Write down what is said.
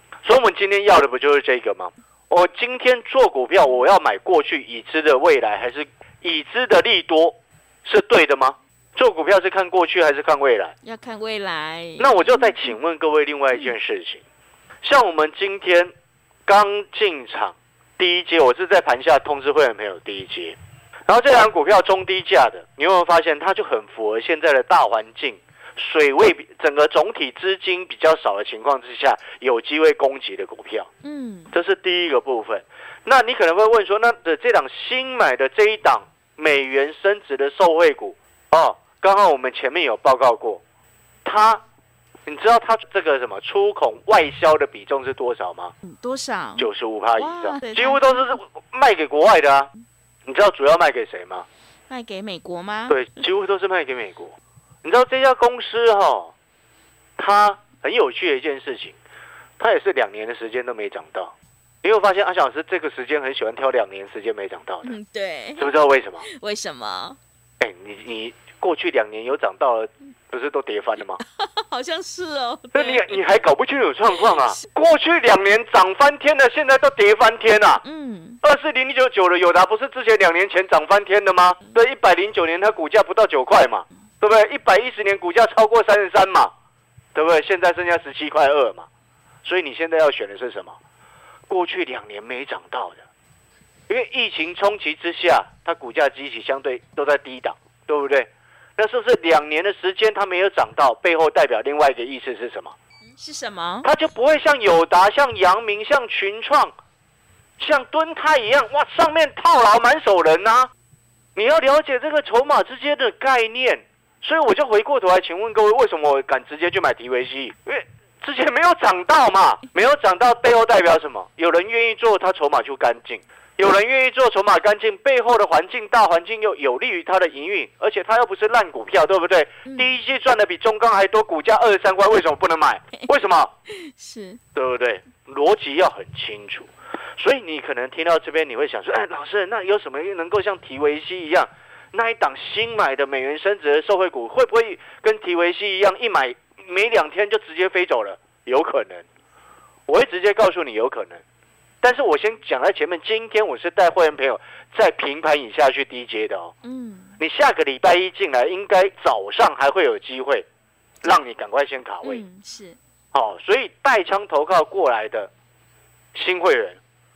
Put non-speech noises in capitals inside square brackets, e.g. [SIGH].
所以我们今天要的不就是这个吗？我今天做股票，我要买过去已知的未来，还是已知的利多，是对的吗？做股票是看过去还是看未来？要看未来，那我就再请问各位另外一件事情，像我们今天刚进场第一阶，我是在盘下通知会员朋友第一阶，然后这档股票中低价的，你有没有发现它就很符合现在的大环境？水位比整个总体资金比较少的情况之下，有机会攻击的股票，嗯这是第一个部分。那你可能会问说，那的这档新买的这一档美元升值的受惠股哦。刚刚我们前面有报告过，它，你知道它这个什么出口外销的比重是多少吗？嗯多少？九十五趴以哇上对，几乎都是卖给国外的啊。你知道主要卖给谁吗？卖给美国吗？，对，几乎都是卖给美国。你知道这家公司哈、它很有趣的一件事情，它也是两年的时间都没涨到。你有发现阿翔老师这个时间很喜欢挑两年时间没涨到的，嗯，对 [LAUGHS] 知。不知道为什么？为什么？ [LAUGHS] 哎、你你过去两年有涨到了，不是都跌翻了吗？好像是哦。那你你还搞不清楚状况啊？过去两年涨翻天的，现在都跌翻天了、嗯，二四零九九的友达不是之前两年前涨翻天的吗？对，一百零九年它股价不到九块嘛，对不对？一百一十年股价超过三十三嘛，对不对？现在剩下十七块二嘛，所以你现在要选的是什么？过去两年没涨到的，因为疫情冲击之下，它股价基期相对都在低档，对不对？那是不是两年的时间它没有涨到，背后代表另外一个意思是什么？是什么？它就不会像友达、像阳明、像群创、像敦泰一样，哇，上面套牢满手人呐、你要了解这个筹码之间的概念，所以我就回过头来，请问各位，为什么我敢直接去买提维西？因为之前没有涨到嘛，没有涨到背后代表什么？有人愿意做，它筹码就干净。有人愿意做筹码干净，背后的环境大环境又有利于它的营运，而且它又不是烂股票，对不对？嗯第一季赚的比中钢还多，股价二十三块，为什么不能买？为什么？是对不对？逻辑要很清楚。所以你可能听到这边，你会想说，哎，老师，那有什么能够像提维西一样，那一档新买的美元升值的受惠股，会不会跟提维西一样，一买没两天就直接飞走了？有可能，我会直接告诉你有可能。但是我先讲在前面，今天我是带会员朋友在平盘以下去低接的哦。嗯你下个礼拜一进来，应该早上还会有机会，让你赶快先卡位。嗯是哦，所以带枪投靠过来的新会员，